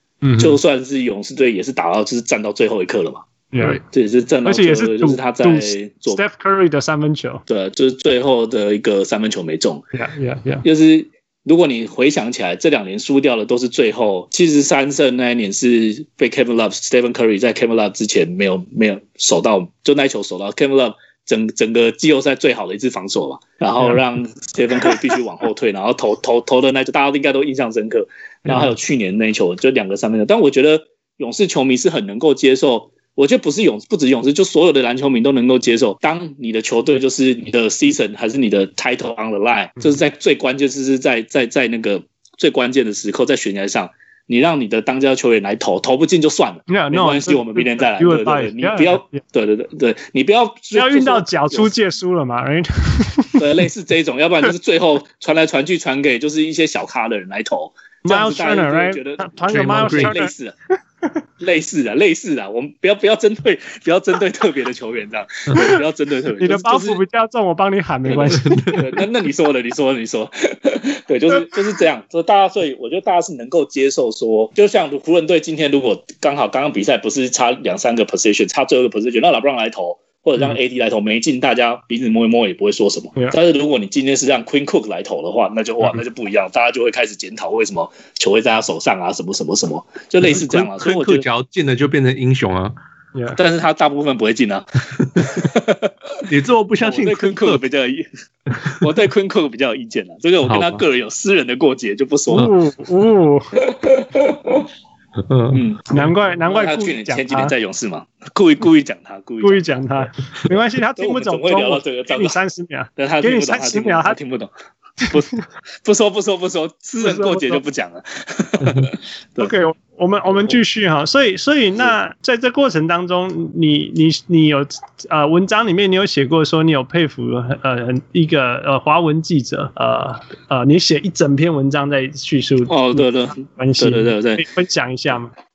嗯哼就算是勇士队也是打到就是站到最后一刻了嘛， Yeah. 这也是站到而且也最后是一刻就赌是他在赌做 Steph Curry 的三分球对，啊就是最后的一个三分球没中， ，Yeah Yeah Yeah，就是如果你回想起来，这两年输掉的都是最后七十三胜那一年是被 Kevin Love、Stephen Curry 在 Kevin Love 之前没有没有守到，就那一球守到 Kevin Love 整整个季后赛最好的一次防守嘛，然后让 Stephen Curry 必须往后退，然后投投投的那球大家应该都印象深刻，然后还有去年那一球就两个三分球，但我觉得勇士球迷是很能够接受。我觉得不是勇，不止勇士，就所有的篮球迷都能够接受。当你的球队就是你的 season 还是你的 title on the line，就是嗯在最关键，就是在在在那个最关键的时刻，在悬崖上，你让你的当家球员来投，投不进就算了。啊那没那关系我们明天再来对对对你不要对对对对，你不要不不要运到脚出界输了嘛，Right？对，类似这一种，要不然就是最后传来传去，传给就是一些小咖的人来投，这 Miles 样子大家就会 Turner，觉得 right？团个 Miles 类类 Turner，似的， 类似的，类似的，啊我们不要不要针对不要针对特别的球员这样，对不要针对 特别。你的就是包就是袱比较重，我帮你喊没关系。 对，那那你说的，你说的，你 说，对，就是就是这样，就大家，所以我觉得大家是能够接受说，就像湖人队今天如果刚好刚刚比赛不是差两三个 position，差最后一个 position，那老布朗来投。或者让 AD 来投没进，大家鼻子摸一摸也不会说什么嗯 Yeah.。但是如果你今天是让 Queen Cook 来投的话，那就哇嗯，那就不一样，大家就会开始检讨为什么球会在他手上啊，什么什么什么，就类似这样啊。所以我觉克得只，要进了就变成英雄啊！ Yeah，但是他大部分不会进啊。你这么不相信我对昆昆克克比较有意， 我对昆克比较有意见啊了。这个我跟好他吧个人有私人的过节，就不说了。呜呜，嗯，嗯， 难 怪难怪他故去意年讲前几他年，在勇士嘛，故意故意讲他，故意故故意，讲他， 没关系， 他听不懂所以我们总会聊中到文这个，给你三十秒。但他给听你不懂，他30听不秒懂，他他听不懂。不 不说不说不说，私人过节就不讲了。对 OK，我我们我们继续哈，所以所以那在这过程当中，你你你有呃文章里面你有写过说你有佩服呃很一个呃华文记者呃呃你写一整篇文章在叙述哦，对对关系，对对对对可以，分享一下吗？